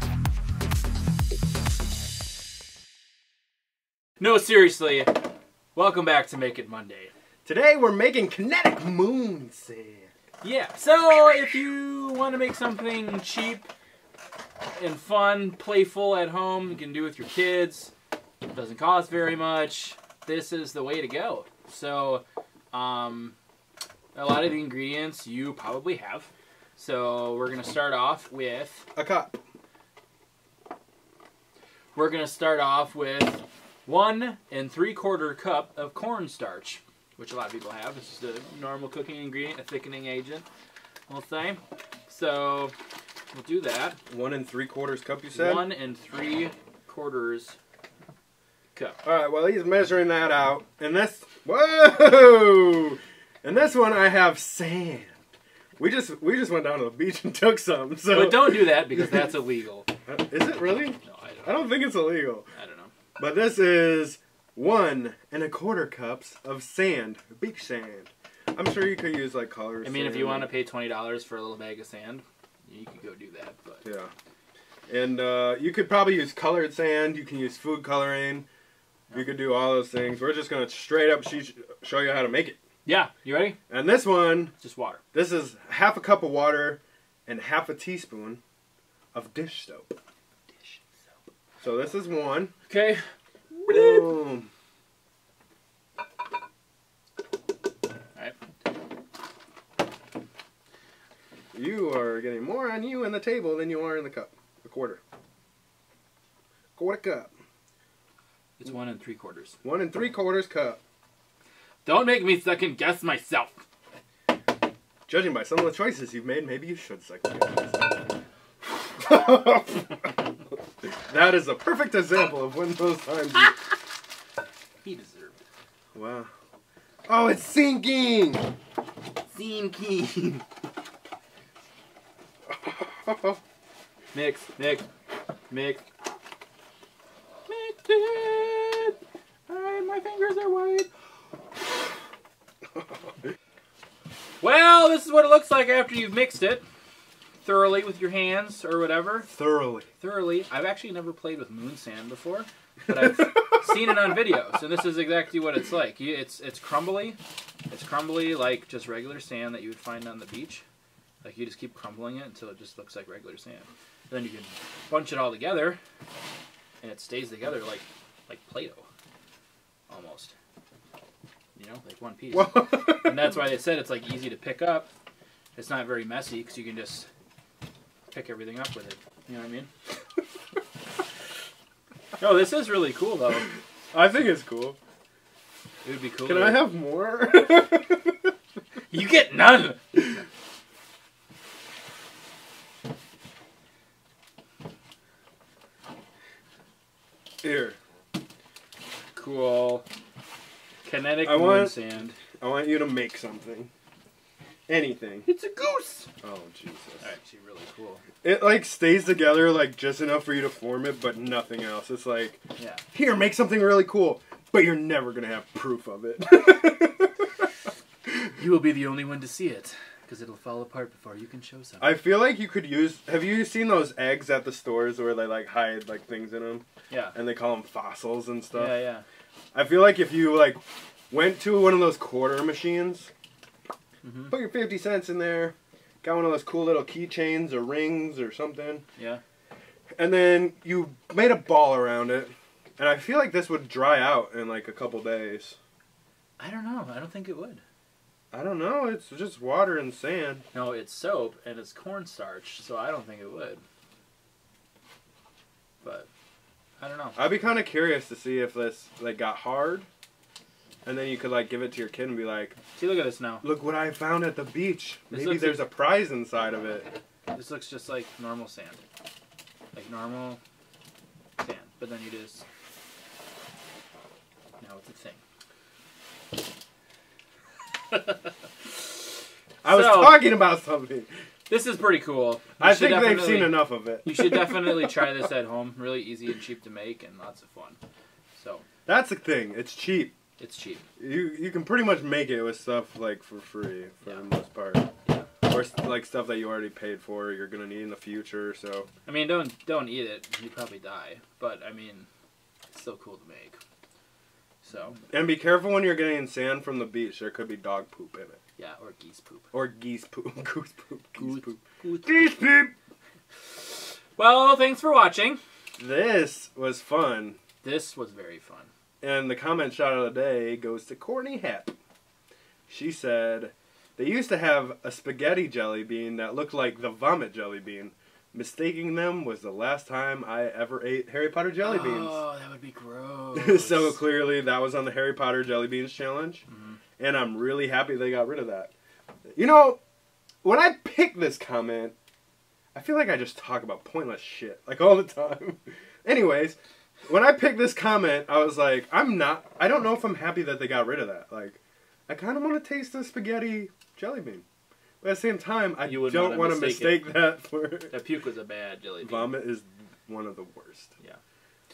No, seriously. Welcome back to Make It Monday. Today we're making kinetic moon sand. Yeah, so if you want to make something cheap and fun, playful at home, you can do with your kids. It doesn't cost very much. This is the way to go. So, um, a lot of the ingredients you probably have. So we're gonna start off with A cup. we're gonna start off with one and three quarter cup of cornstarch, which a lot of people have. It's just a normal cooking ingredient, a thickening agent, we'll say. So we'll do that. One and three quarters cup, you said? One and three quarters cup. Alright, well, he's measuring that out. And this. Whoa! And this one I have sand. We just we just went down to the beach and took some. So But don't do that because that's illegal. Uh, Is it really? No, I don't. I don't think it's illegal. I don't know. But this is one and a quarter cups of sand, beach sand. I'm sure you could use like colors. I mean, if you want to pay twenty dollars for a little bag of sand, you could go do that. But Yeah. And uh, you could probably use colored sand. You can use food coloring. You could do all those things. We're just gonna straight up show you how to make it. yeah, you ready? And this one, Just water. this is half a cup of water and half a teaspoon of dish soap. Dish soap. So this is one. Okay. Boom. You are getting more on you in the table than you are in the cup. A quarter. Quarter cup. It's one and three quarters. One and three quarters cup. Don't make me second guess myself. Judging by some of the choices you've made, maybe you should second guess yourself. that is a perfect example of when those times. You... He deserved it. Wow. Oh, it's sinking! sinking. Scene key. Mix, mix, mix. Mix it. Alright, my fingers are white. well, this is what it looks like after you've mixed it thoroughly with your hands or whatever. Thoroughly. Thoroughly. I've actually never played with moon sand before, but I've seen it on video. So this is exactly what it's like. It's it's crumbly. It's crumbly like just regular sand that you would find on the beach. Like you just keep crumbling it until it just looks like regular sand. And then you can bunch it all together, and it stays together like like Play-Doh, almost. You know, like one piece. And that's why they said it's like easy to pick up. It's not very messy because you can just pick everything up with it. You know what I mean? no, this is really cool though. I think it's cool. It would be cool. Can I have more? You get none. Here. Cool. Kinetic I moon want- sand. I want you to make something. Anything. It's a goose. Oh Jesus. Actually, really cool. It like stays together like just enough for you to form it, but nothing else. It's like Yeah. here, make something really cool, but you're never gonna have proof of it. You will be the only one to see it because it'll fall apart before you can show something. I feel like you could use. Have you seen those eggs at the stores where they like hide like things in them yeah. and they call them fossils and stuff? Yeah, yeah. I feel like if you like went to one of those quarter machines, Mhm. put your fifty cents in there, got one of those cool little keychains or rings or something, Yeah. and then you made a ball around it, and I feel like this would dry out in like a couple days. I don't know. I don't think it would. I don't know. It's just water and sand. No, it's soap and it's cornstarch, so I don't think it would. But I don't know. I'd be kind of curious to see if this like got hard, and then you could like give it to your kid and be like, See, look at this now. "Look what I found at the beach. This Maybe there's a prize inside of it." This looks just like normal sand, like normal sand. But then you just now it's a thing. I was So- talking about something. This is pretty cool. You I should think they've definitely- seen enough of it. You should definitely try this at home. Really easy and cheap to make, and lots of fun. So That's the thing. It's cheap. it's cheap. You you can pretty much make it with stuff like for free for Yeah. the most part. Yeah. Or s- like stuff that you already paid for, you're gonna need in the future. So I mean, don't don't eat it. You probably die. But I mean, it's still cool to make. So and be careful when you're getting sand from the beach. There could be dog poop in it, yeah, or geese poop. or geese poop, goose poop, Goose- poop, geese poop. Well, thanks for watching. This was fun. This was very fun. And the comment shout of the day goes to Courtney Hep. She said, They used to have a spaghetti jelly bean that looked like the vomit jelly bean. Mistaking them was the last time I ever ate Harry Potter jelly beans. Oh, that would be gross. so clearly that was on the Harry Potter jelly beans challenge. Mhm. And I'm really happy they got rid of that. You know, when I pick this comment, I feel like I just talk about pointless shit like all the time. Anyways, when I picked this comment, I was like, I'm not. I don't know if I'm happy that they got rid of that. Like, I kind of want to taste the spaghetti jelly bean, but at the same time, I You would don't wanna mistake mistake that for That puke was a bad jelly bean. vomit. Is one of the worst. Yeah.